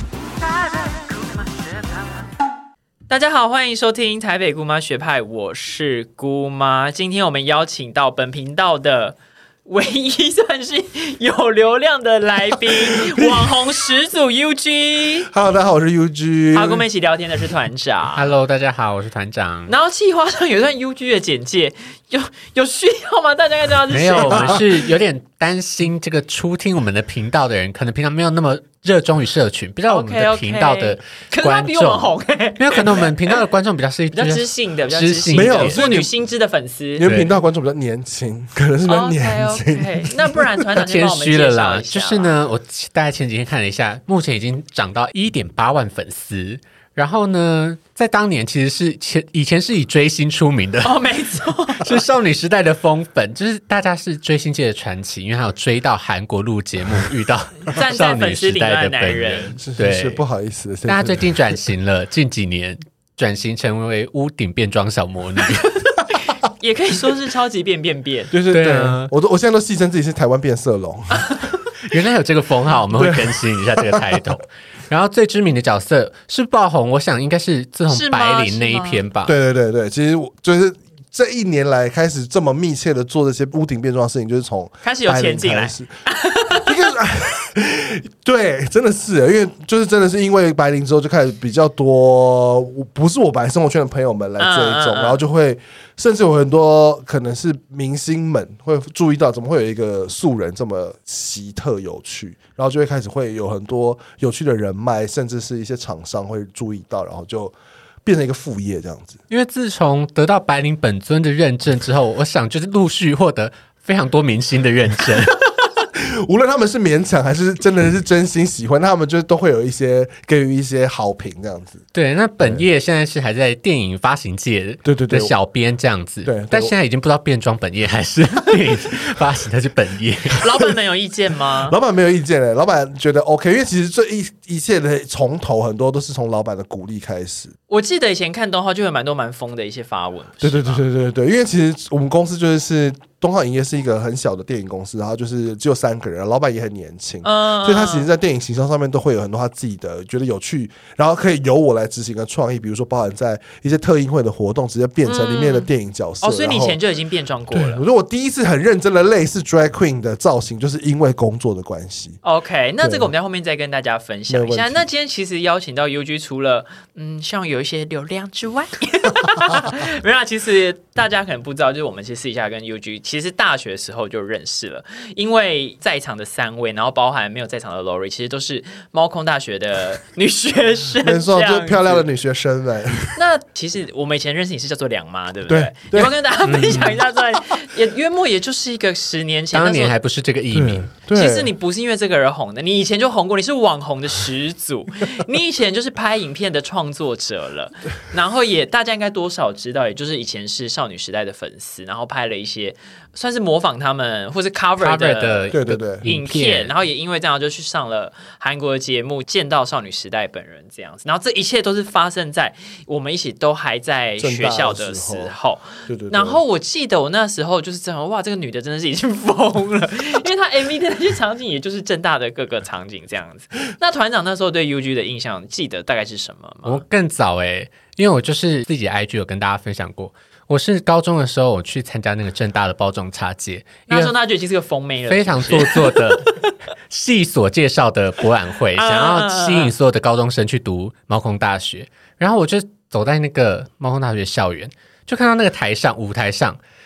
大家好，欢迎收听台北姑妈学派，我是姑妈。今天我们邀请到本频道的唯一算是有流量的来 宾，网红始祖 UG。嗯 Hello，大家好，我是 UG。好，跟我们一起聊天的是团长。 Hello，大家好，我是团长。然后企划上有一段 UG 的简介，有有需要吗？大家应该知道是谁没有，我们是有点担心这个初听我们的频道的人，可能平常没有那么热衷于社群，不知道我们 OK，OK 的频道的 可是他观比我们众，红哎、没有可能我们频道的观众比较是比较知性的，比较知知性性的，没有所妇以你女心知的粉丝你。们频道观众比较年轻，可能是比较 OK 年轻。 OK，那不然团长先谦帮我们虚介了绍 啦。一下。就是，呢，我大概前几天看了一下，目前已经涨到一点八万粉丝。然后呢，在当年其实是前以前是以追星出名 的，哦，没错，是少女时代的风粉，就是大家是追星界的传奇，因为还有追到韩国录节目，遇到 站在少粉女丝时顶端代的的男本人 人。是是对是，不好意思，大家最近转型了，近几年转型成为屋顶变装小魔女， 也可以说是超级变变变。 就是对啊我都我现在都戏称自己是台湾变色龙，原来有这个封号，我们啊会更新一下这个 title。然后最知名的角色是爆红，我想应该是自是从吗白灵那是一吗篇吧。对对对对，其实我就是这一年来开始这么密切的做这些屋顶变装的事情，就是从开始有钱进来白领开始。 一个对，真的是，因为就是真的是因为白灵之后就开始比较多，我不是我本来生活圈的朋友们来追嗯踪，嗯嗯然后就会甚至有很多可能是明星们会注意到，怎么会有一个素人这么奇特有趣，然后就会开始会有很多有趣的人脉，甚至是一些厂商会注意到，然后就变成一个副业这样子。因为自从得到白灵本尊的认证之后，我想就是陆续获得非常多明星的认 证。无论他们是勉强还是真的是真心喜欢，他们就都会有一些给予一些好评这样子。对，那本业现在是还在电影发行界对对对的小编这样子，对对但我现在已经不知道变装本业还是 电影发行才是本业。老板们有意见吗？老板没有意见嘞，欸老板觉得 OK，因为其实这一一切的从头很多都是从老板的鼓励开始。我记得以前看动画就有蛮多蛮疯的一些发文。对对对对对对，因为其实我们公司就是是东浩影业是一个很小的电影公司，然后就是只有三个人，老板也很年轻。嗯，所以他其实，在电影形象上面都会有很多他自己的觉得有趣，然后可以由我来执行的创意，比如说包含在一些特映会的活动，直接变成里面的电影角色。哦，所以你以然后前就已经变装过对，了我。说我第一次很认真的类似 drag queen 的造型，就是因为工作的关系。 OK，那对这个我们在后面再跟大家分享一没下。问题，那今天其实邀请到 UG，除了嗯，像有一些流量之外， 没有啊。其实大家可能不知道，就是我们其实私底下跟 UG，其实大学时候就认识了。因为在场的三位，然后包含没有在场的 Lori，其实都是猫空大学的女学生 没错， 这样就子漂亮的女学生们，那其实我们以前认识你是叫做梁妈，对不对？你对要不要跟大家分享一下，在也约莫也就是一个十年前，当那时年候还不是这个艺名，对，其实你不是因为这个而红的，你以前就红过，你是网红的始祖， 你以前就是拍影片的创作者了，然后也大家应该多少知道，也就是以前是少女时代的粉丝，然后拍了一些算是模仿他们或是 cover 的 cover 的对对对影片，啊然后也因为这样就去上了韩国的节目，见到少女时代本人这样子，然后这一切都是发生在我们一起都还在学校的时正大的时候。对对对然后我记得我那时候就是这样，哇，这个女的真的是已经疯了，因为她 MV 的那些场景也就是正大的各个场景这样子。那团长那时候对 UG 的印象记得大概是什么吗？我更早哎、因为我就是自己的 IG 有跟大家分享过，我是高中的时候我去参加那个正大的包装茶节，一那时候个她就已经是个疯妹了，非常是不做是作的 系所介绍的博览会，啊想要吸引所有的高中生去读猫空大学，然后我就走在那个猫空大学校园，就看到那个台上舞台上。